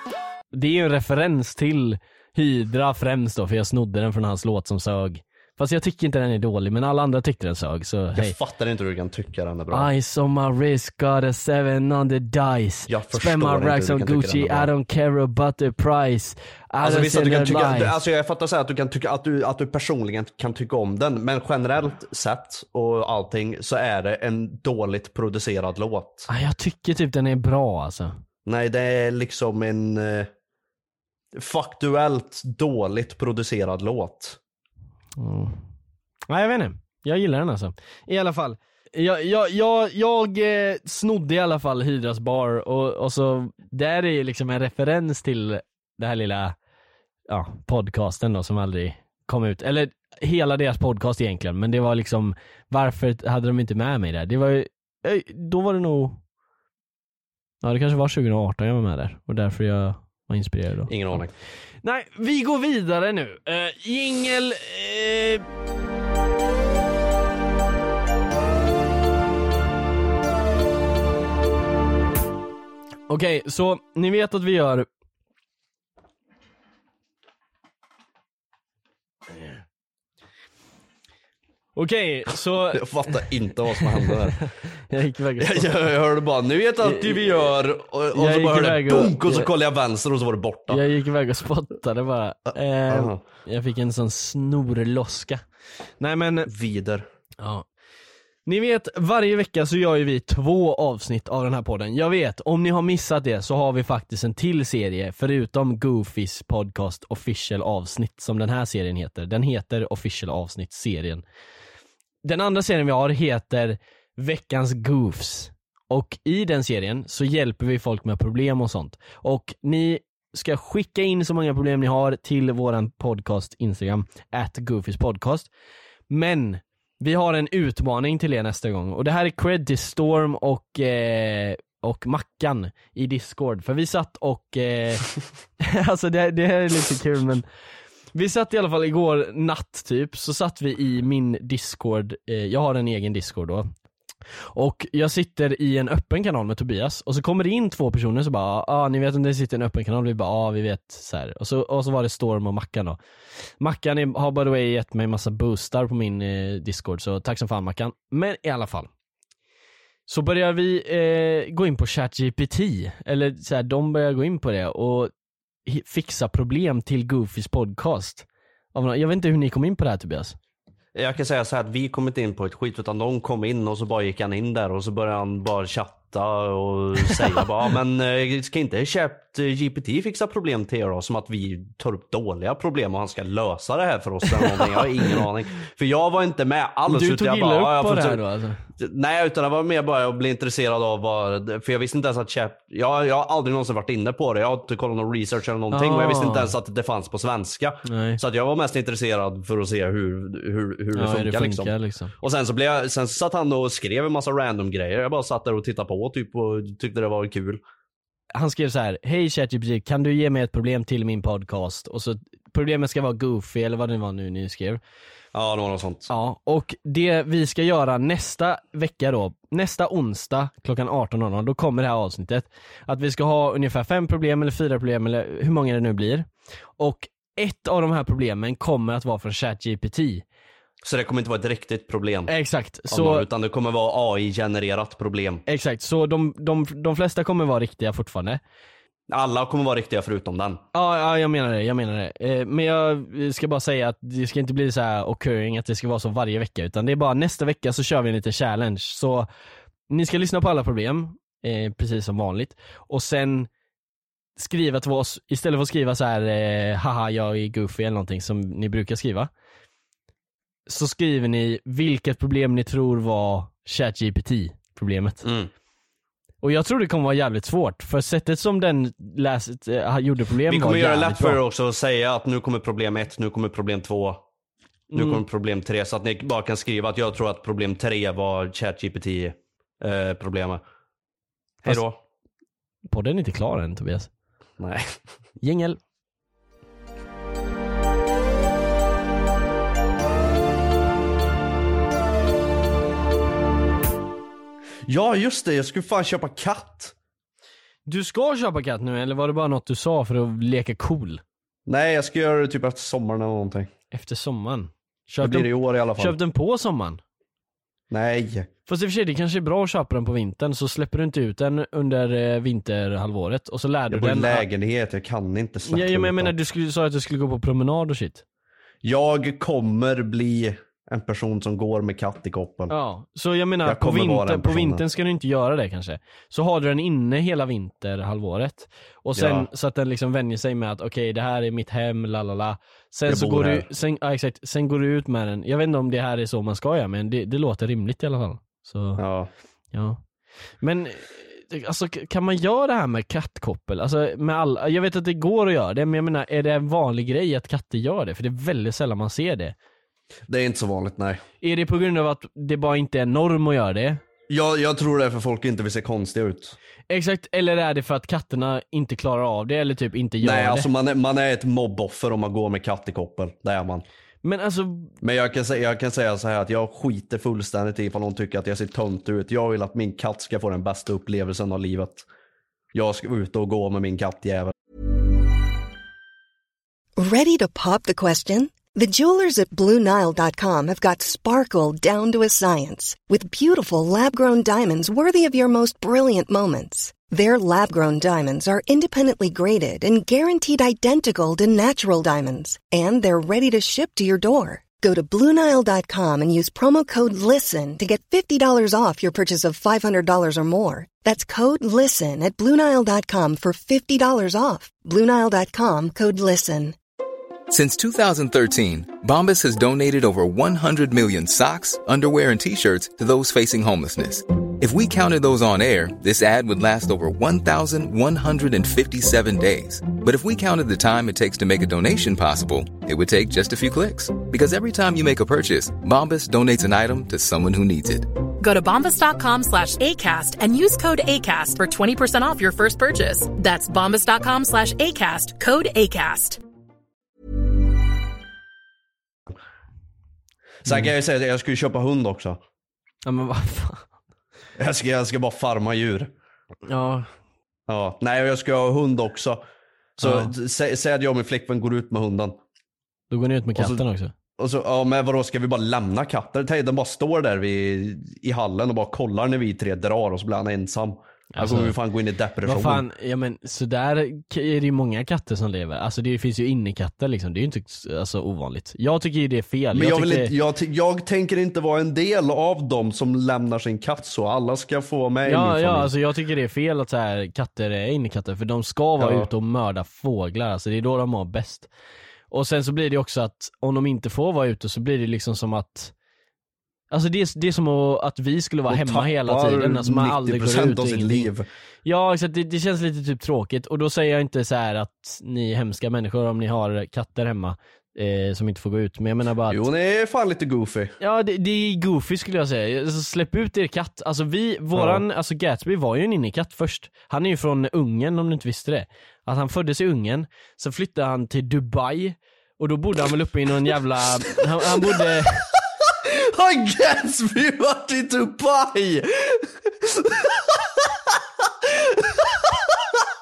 Det är ju en referens till Hydra främst då, för jag snodde den från hans låt som sög. Fast jag tycker inte den är dålig, men alla andra tyckte den sög, så Jag hej. fattar inte hur du kan tycka den är bra. I saw my wrist got a seven on the dice. Jag förstår Spend my inte hur racks du on kan tycka Gucci, I den är bra. don't care about the price. I Alltså, don't visst att du sell kan no tycka, lies. alltså jag fattar så här att du kan tycka att du, att du personligen kan tycka om den, men generellt sett och allting så är det en dåligt producerad låt. Ah, jag tycker typ den är bra alltså. Nej, det är liksom en eh, faktuellt dåligt producerad låt. Mm. Nej, jag vet inte. Jag gillar den alltså. I alla fall. Jag, jag, jag, jag eh, snodde i alla fall Hydras bar och, och så, där är ju liksom en referens till det här lilla, ja, podcasten då som aldrig kom ut. Eller hela deras podcast egentligen, men det var liksom, varför hade de inte med mig där? Det var ju, eh, då var det nog, ja det kanske var 2018 jag var med där och därför jag var inspirerad då. Ingen aning. Nej, vi går vidare nu. Uh, jingel... eh, Okej, så ni vet att vi gör... Okej, så... Jag fattar inte vad som hände där. Jag gick iväg och Jag, jag, jag hörde bara, nu vet jag att vi gör, och, och Jag så gick bara hörde iväg jag och- dunk och så jag- kollade jag vänster och så var det borta. Jag gick iväg och spottade bara. Eh, aha. Jag fick en sån snorloska. Nej men, Vider. ja. Ni vet, varje vecka så gör ju vi två avsnitt av den här podden. Jag vet, om ni har missat det så har vi faktiskt en till serie förutom Goofys podcast official avsnitt som den här serien heter. Den heter official avsnitt serien. Den andra serien vi har heter Veckans Goofs. Och i den serien så hjälper vi folk med problem och sånt. Och ni ska skicka in så många problem ni har till våran podcast Instagram, at Goofys podcast. Men vi har en utmaning till er nästa gång och det här är cred till Storm och, eh, och Mackan i Discord. För vi satt och, eh, alltså det, det här är lite kul men vi satt i alla fall igår natt typ, så satt vi i min discord, eh, jag har en egen discord då och jag sitter i en öppen kanal med Tobias och så kommer det in två personer så bara ah, ni vet om det sitter i en öppen kanal, vi bara ah, vi vet så här. Och, så, och så var det Storm och Mackan då. Mackan är, har by the way gett mig massa boostar på min eh, discord så tack som fan Mackan. Men i alla fall. Så börjar vi eh, gå in på ChatGPT, eller så här, de börjar gå in på det och hi- fixa problem till Goofys podcast. Av nå- Jag vet inte hur ni kom in på det här Tobias. Jag kan säga så här att vi kom inte in på ett skit utan de kom in och så bara gick han in där och så började han bara chatta och säga bara "Ja, men eh, ska inte Chat eh, GPT fixa problem till er då? Som att vi tar upp dåliga problem och han ska lösa det här för oss eller någonting. Jag har ingen aning. För jag var inte med alls. du utan tog jag bara, illa "Ja, jag får upp på det här inte- då alltså? Nej, utan det var mer bara jag blev intresserad av vad, för jag visste inte ens att Chat, jag, jag har aldrig någonsin varit inne på det. Jag har inte kollat någon research eller någonting och jag visste inte Ah. ens att det fanns på svenska. Nej. Så att jag var mest intresserad för att se hur, hur, hur det, Ja, funkar, det liksom. Och sen så, blev jag, sen så satt han och skrev en massa random grejer. Jag bara satt där och tittade på typ och tyckte det var kul. han skrev så här: Hej ChatGPT, kan du ge mig ett problem till min podcast? Och så problemet ska vara goofy eller vad det var nu ni skrev. Ja, det var något sånt. Ja, och det vi ska göra nästa vecka då, nästa onsdag klockan 18.00, då kommer det här avsnittet. Att vi ska ha ungefär fem problem eller fyra problem eller hur många det nu blir. Och ett av de här problemen kommer att vara från ChatGPT. Så det kommer inte vara ett riktigt problem. Exakt, av någon, Eh, så Utan det kommer vara AI-genererat problem. Exakt, så de, de, de flesta kommer vara riktiga fortfarande. Alla kommer vara riktiga förutom den. Ja, ja, jag menar det, jag menar det. Eh, Men jag ska bara säga att det ska inte bli så här occurring att det ska vara så varje vecka utan det är bara nästa vecka så kör vi en liten challenge. Så ni ska lyssna på alla problem, eh, precis som vanligt. Och sen skriva till oss, istället för att skriva så här eh, haha jag är goofy eller någonting som ni brukar skriva. Så skriver ni vilket problem ni tror var ChatGPT problemet. Mm. Och jag tror det kommer vara jävligt svårt, för sättet som den läst, eh, gjorde problem Vi kommer var göra det jävligt lätt för er bra. också att säga att nu kommer problem ett, nu kommer problem två. Nu Mm. kommer problem tre. Så att ni bara kan skriva att jag tror att problem tre var ChatGPT eh, problemet. Hej då. Podden är inte klar än Tobias. Nej. Jingel. Ja just det, jag skulle fan köpa katt. Du ska köpa katt nu eller var det bara något du sa för att leka cool? Nej jag ska göra det typ efter sommaren eller någonting. Efter sommaren? Det Köp, blir den, i år i alla fall. köp den på sommaren? Nej. Fast i och för sig det kanske är bra att köpa den på vintern så släpper du inte ut den under eh, vinterhalvåret och så lär du Jag bor i den lägenhet, jag kan inte Ja, släppa ja, men jag ut menar dem. du skulle, sa att du skulle gå på promenad och shit. Jag kommer bli en person som går med katt i koppen. Ja, så jag menar Jag på, kommer vara vinter, den på personen. vintern ska du inte göra det kanske. Så har du den inne hela vinterhalvåret. Och sen Ja. så att den liksom vänjer sig med att okej det här är mitt hem, la la la. Sen Jag så bor går här. du, sen, ja, exakt, sen går du ut med den. Jag vet inte om det här är så man ska göra men det, det låter rimligt i alla fall. Så, ja. Ja. Men eh, alltså k- kan man göra det här med kattkoppel? Alltså med alla, jag vet att det går att göra det men jag menar är det en vanlig grej att katter gör det? För det är väldigt sällan man ser det. Det är inte så vanligt nej. Är det på grund av att det bara inte är norm att göra det? Jag, jag tror det är för folk inte vill se konstiga ut. Exakt, eller är det för att katterna inte klarar av det eller typ inte gör Nej, det? alltså man är, man är ett mobboffer om man går med katt i koppel. Det är man. Men alltså, Men jag kan, säga, jag kan säga så här att jag skiter fullständigt i ifall någon tycker att jag ser tönt ut. Jag vill att min katt ska få den bästa upplevelsen av livet. Jag ska ut och gå med min kattjävel. Ready to pop the question? The jewelers at BlueNile.com have got sparkle down to a science with beautiful lab grown diamonds worthy of your most brilliant moments. Their lab grown diamonds are independently graded and guaranteed identical to natural diamonds, and they're ready to ship to your door. Go to BlueNile.com and use promo code LISTEN to get $50 off your purchase of $500 or more. That's code LISTEN at BlueNile.com for $50 off. BlueNile.com code LISTEN. Since 2013, Bombas has donated over 100 million socks, underwear, and t shirts to those facing homelessness. If we counted those on air, this ad would last over 1,157 days. But if we counted the time it takes to make a donation possible, it would take just a few clicks. Because every time you make a purchase, Bombas donates an item to someone who needs it. Go to bombas.com slash ACAST and use code ACAST for 20% off your first purchase. That's bombas.com slash ACAST, code ACAST. Sen Mm. kan jag ju säga att jag skulle köpa hund också. ja men vad fan. Jag ska, jag ska bara farma djur. Ja. Ja, nej och jag ska ha hund också. Så Ja. t- sä, säg att jag och min flickvän går ut med hunden. Då går ni ut med Och så- katten också. Och så, ja men vadå ska vi bara lämna katten? Tänk, den bara står där vid, i hallen och bara kollar när vi tre drar och så blir han ensam. Här Alltså, kommer vi fan gå in i depression. Vad fan, ja men sådär k- är det ju många katter som lever. Alltså det finns ju innekatter liksom, det är ju inte alltså, ovanligt. Jag tycker ju det är fel. Men jag, vill tycker... inte, jag, t- jag tänker inte vara en del av dem som lämnar sin katt så. Alla ska få vara med i min Ja, familj. ja alltså jag tycker det är fel att så här, katter är innekatter för de ska vara Ja. ute och mörda fåglar, alltså det är då de mår bäst. Och sen så blir det också att om de inte får vara ute så blir det liksom som att Alltså det är, det är som att- att vi skulle vara Och hemma hela tappar tiden, alltså man aldrig går ut 90% av och sitt ingenting. liv. Ja exakt, det, det känns lite typ tråkigt och då säger jag inte så här att ni är hemska människor om ni har katter hemma eh, som inte får gå ut, men jag menar bara att Jo, ni är fan lite goofy. Ja det, det är goofy skulle jag säga, alltså, släpp ut er katt. Alltså vi, våran, alltså Gatsby var ju en innekatt först. Han är ju från Ungern om du inte visste det. Att han föddes i Ungern, sen flyttade han till Dubai och då bodde han väl uppe i någon jävla, han, han bodde, Har Gatsby varit i Dubai?